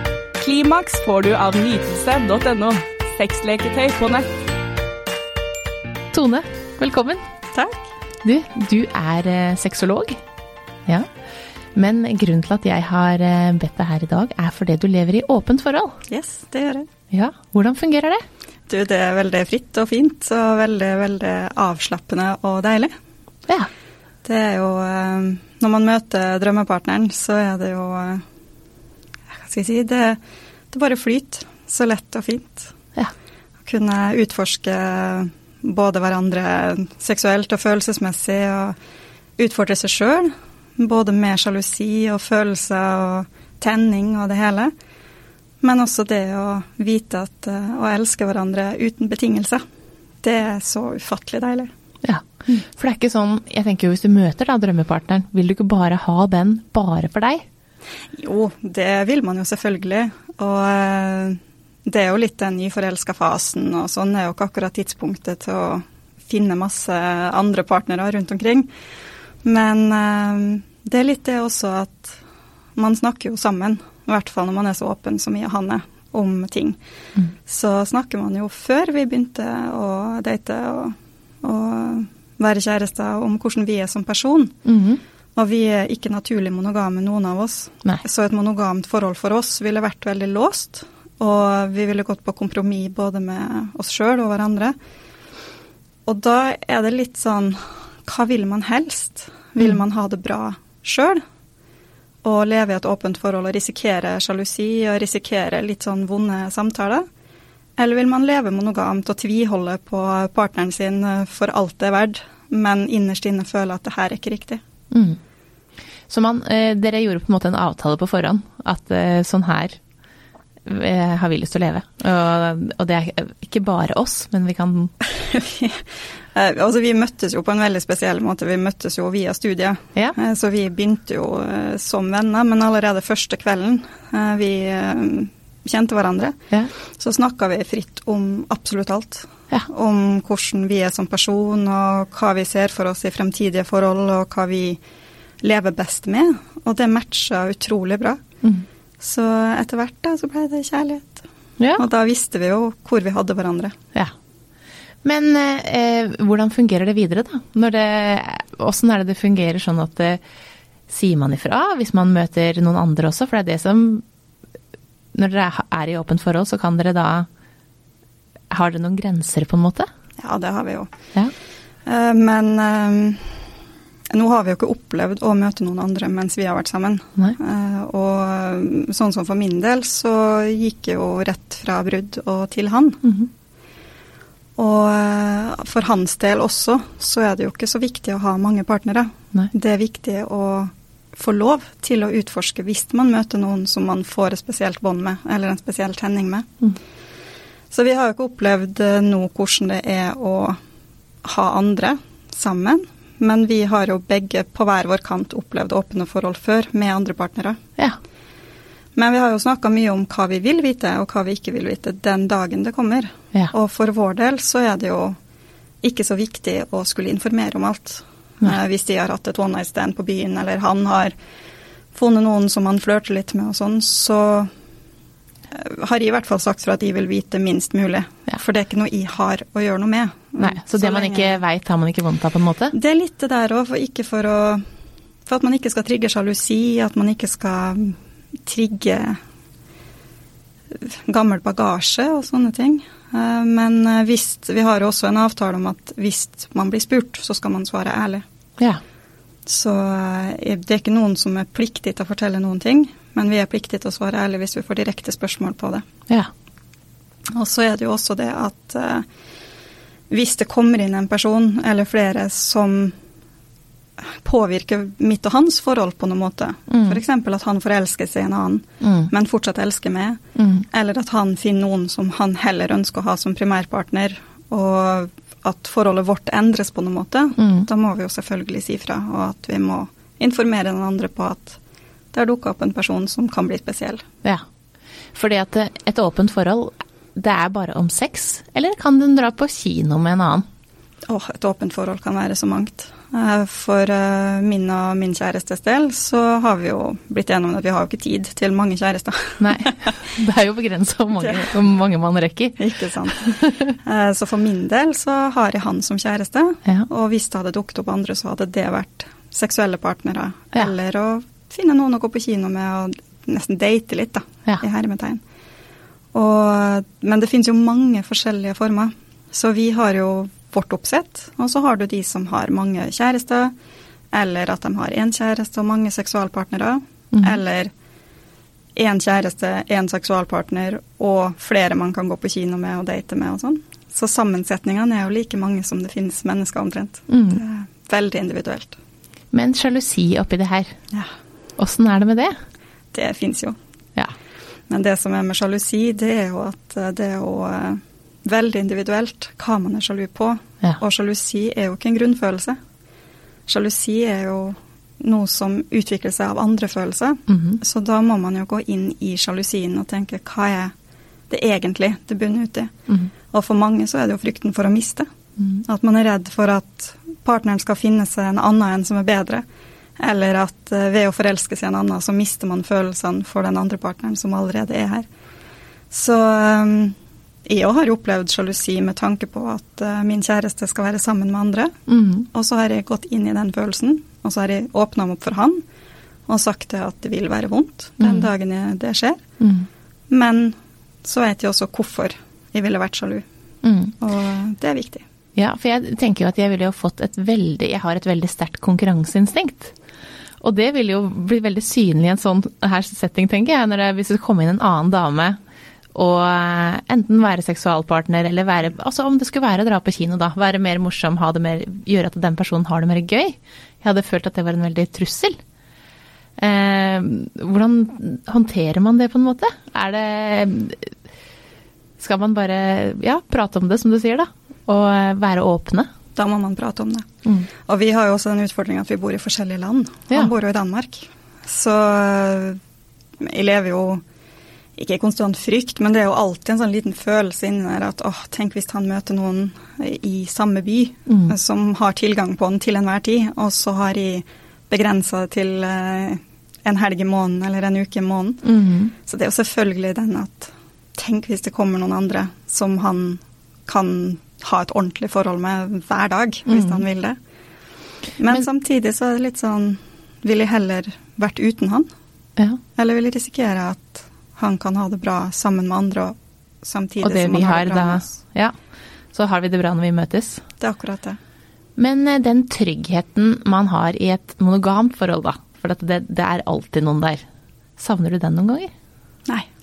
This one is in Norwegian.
Klimaks får du av nytelse.no. Sexleketøy på nett. Tone, velkommen. Takk. Du, du er eh, sexolog. Ja. Men grunnen til at jeg har eh, bedt deg her i dag, er fordi du lever i åpent forhold. Yes, det gjør jeg. Ja. Hvordan fungerer det? Du, det er veldig fritt og fint, og veldig, veldig avslappende og deilig. Ja. Det er jo eh, Når man møter drømmepartneren, så er det jo eh, Hva skal jeg si Det, det bare flyter. Så lett og fint. ja. Å kunne utforske både hverandre seksuelt og følelsesmessig, og utfordre seg sjøl. Både med sjalusi og følelser og tenning og det hele. Men også det å vite at eh, å elske hverandre uten betingelser. Det er så ufattelig deilig. Ja. For det er ikke sånn, jeg tenker jo hvis du møter da drømmepartneren, vil du ikke bare ha den bare for deg? Jo, det vil man jo selvfølgelig. Og eh, det er jo litt den nyforelska fasen, og sånn er jo ikke akkurat tidspunktet til å finne masse andre partnere rundt omkring. Men eh, det er litt det også at man snakker jo sammen, i hvert fall når man er så åpen som jeg og han er, om ting. Mm. Så snakker man jo før vi begynte å date og, og være kjærester, om hvordan vi er som person. Mhm. Og vi er ikke naturlig monogame, noen av oss. Nei. Så et monogamt forhold for oss ville vært veldig låst. Og vi ville gått på kompromiss både med oss sjøl og hverandre. Og da er det litt sånn Hva vil man helst? Vil man ha det bra sjøl? Og leve i et åpent forhold og risikere sjalusi og risikere litt sånn vonde samtaler? Eller vil man leve monogamt og tviholde på partneren sin eh, for alt det er verdt, men innerst inne føle at det her er ikke riktig? Mm. Så man, eh, dere gjorde på en måte en avtale på forhånd, at eh, sånn her eh, har vi lyst til å leve. Og, og det er eh, ikke bare oss, men vi kan vi, eh, altså vi møttes jo på en veldig spesiell måte. Vi møttes jo via studiet. Ja. Eh, Så vi begynte jo eh, som venner, men allerede første kvelden eh, vi eh, kjente hverandre, Ja. så snakka vi fritt om absolutt alt. Ja. Om hvordan vi er som person, og hva vi ser for oss i fremtidige forhold, og hva vi lever best med. Og det matcha utrolig bra. Mm. Så etter hvert da, så ble det kjærlighet. Ja. Og da visste vi jo hvor vi hadde hverandre. ja. Men eh, eh, hvordan fungerer det videre, da? Når det, hvordan er det det fungerer sånn at eh, sier man ifra hvis man møter noen andre også? For det er det som Når dere er- er i åpent forhold, så kan dere da Har dere noen grenser, på en måte? Ja, det har vi jo. Ja. Eh, Men eh, nå har vi jo ikke opplevd å møte noen andre mens vi har vært sammen. Nei. Eh, og eh, sånn som for min del, så gikk jeg jo rett fra brudd og til han. Mhm. Og eh, for hans del også, så er det jo ikke så viktig å ha mange partnere. Nei. Det er viktig å få lov til å utforske hvis man møter noen som man får et spesielt bånd med, eller en spesiell tenning med. Mm. Så vi har jo ikke opplevd eh, nå hvordan det er å ha andre sammen. Men vi har jo begge på hver vår kant opplevd åpne forhold før med andre partnere. Ja. Men vi har jo snakka mye om hva vi vil vite, og hva vi ikke vil vite, den dagen det kommer. Ja. Og for vår del så er det jo ikke så viktig å skulle informere om alt. Nei. Eh, Hvis de har hatt et one night stand på byen, eller han har funnet noen som han flørter litt med og sånn, så eh, har jeg i hvert fall sagt fra at jeg vil vite minst mulig. Ja. For det er ikke noe jeg har å gjøre noe med. Nei, så, det man lenge- ikke veit, har man ikke vondt av, på en måte? det er litt det der òg, for, ikke for, å- for at man ikke skal trigge sjalusi, at man ikke skal trigge gammel bagasje og sånne ting. Eh, Men eh, hvis, vi har jo også en avtale om at hvis man blir spurt, så skal man svare ærlig. Ja. Så eh, det er ikke noen som er pliktig til å fortelle noen ting, men vi er pliktig til å svare ærlig hvis vi får direkte spørsmål på det. Ja. Og så er det jo også det at eh, hvis det kommer inn en person eller flere som påvirker mitt og hans forhold på noen måte, Mm. f.eks. at han forelsker seg i en annen, Mm. men fortsatt elsker meg, Mm. eller at han finner noen som han heller ønsker å ha som primærpartner, og at forholdet vårt endres på noen måte, Mm. da må vi jo selvfølgelig si fra, og at vi må informere den andre på at det har dukka opp en person som kan bli spesiell. Ja. Fordi at eh, et åpent forhold, det er bare om sex? Eller kan den dra på kino med en annen? Åh, et åpent forhold kan være så mangt. Eh, For eh, min og min kjærestes del så har vi jo blitt enige om at vi har jo ikke tid til mange kjærester. Nei. Det er jo begrensa hvor mange, Det- hvor mange man rekker. ikke sant. Eh, Så for min del så har jeg han som kjæreste. Ja. Og hvis det hadde dukket opp andre, så hadde det vært seksuelle partnere. Ja. Eller å finne noen å gå på kino med og nesten date litt, da. Ja. I hermetegn. Og, men det finnes jo mange forskjellige former. Så vi har jo vårt oppsett, og så har du de som har mange kjærester, eller at de har én kjæreste og mange seksualpartnere, Mhm. eller én kjæreste, én seksualpartner og flere man kan gå på kino med og date med og sånn. Så sammensetningene er jo like mange som det finnes mennesker omtrent. Mm. Det er veldig individuelt. Men sjalusi oppi det her, Ja. åssen er det med det? Det fins jo. Ja. Men det som er med sjalusi, det er jo at eh, det er jo eh, veldig individuelt hva man er sjalu på. Ja. Og sjalusi er jo ikke en grunnfølelse. Sjalusi er jo noe som utvikler seg av andre følelser. Mhm. Så da må man jo gå inn i sjalusien og tenke hva er det egentlig det bunner ut i. Mhm. Og for mange så er det jo frykten for å miste. Mhm. At man er redd for at partneren skal finne seg en annen en som er bedre. Eller at eh, ved å forelske seg i en annen, så mister man følelsene for den andre partneren som allerede er her. Så eh, jeg òg har jo opplevd sjalusi med tanke på at eh, min kjæreste skal være sammen med andre. Mhm. Og så har jeg gått inn i den følelsen, og så har jeg åpna meg opp for han og sagt det at det vil være vondt den Mm. dagen jeg- det skjer. Mhm. Men så vet jeg også hvorfor jeg ville vært sjalu, Mhm. og det er viktig. Ja, for jeg tenker jo at jeg ville jo fått et veldig Jeg har et veldig sterkt konkurranseinstinkt. Og det ville jo bli veldig synlig i en sånn her setting, tenker jeg. Når det, hvis det kom inn en annen dame og eh, enten være seksualpartner eller være Altså om det skulle være å dra på kino, da. Være mer morsom, ha det mer, gjøre at den personen har det mer gøy. Jeg hadde følt at det var en veldig trussel. Eh, hvordan håndterer man det, på en måte? Er det Skal man bare ja, prate om det, som du sier, da? Og eh, være åpne? Da må man prate om det. Mm. Og vi har jo også den utfordringen at vi bor i forskjellige land. Ja. Han bor jo i Danmark. Så øh, jeg lever jo ikke i konstant frykt, men det er jo alltid en sånn liten følelse inni der at åh, tenk hvis han møter noen i samme by Mm. som har tilgang på den til enhver tid, og så har de begrensa det til øh, en helg i måneden eller en uke i måneden. Mhm. Så det er jo selvfølgelig den at tenk hvis det kommer noen andre som han kan ha et ordentlig forhold med hver dag, hvis Mm. han vil det. Men, Men- samtidig så er det litt sånn Vil jeg heller vært uten han? Ja. Eller vil jeg risikere at han kan ha det bra sammen med andre, og samtidig Og det som vi han har har det bra med da oss? Ja. Så har vi det bra når vi møtes. Det er akkurat det. Men eh, den tryggheten man har i et monogamt forhold, da. For at det, det er alltid noen der. Savner du den noen ganger? Nei.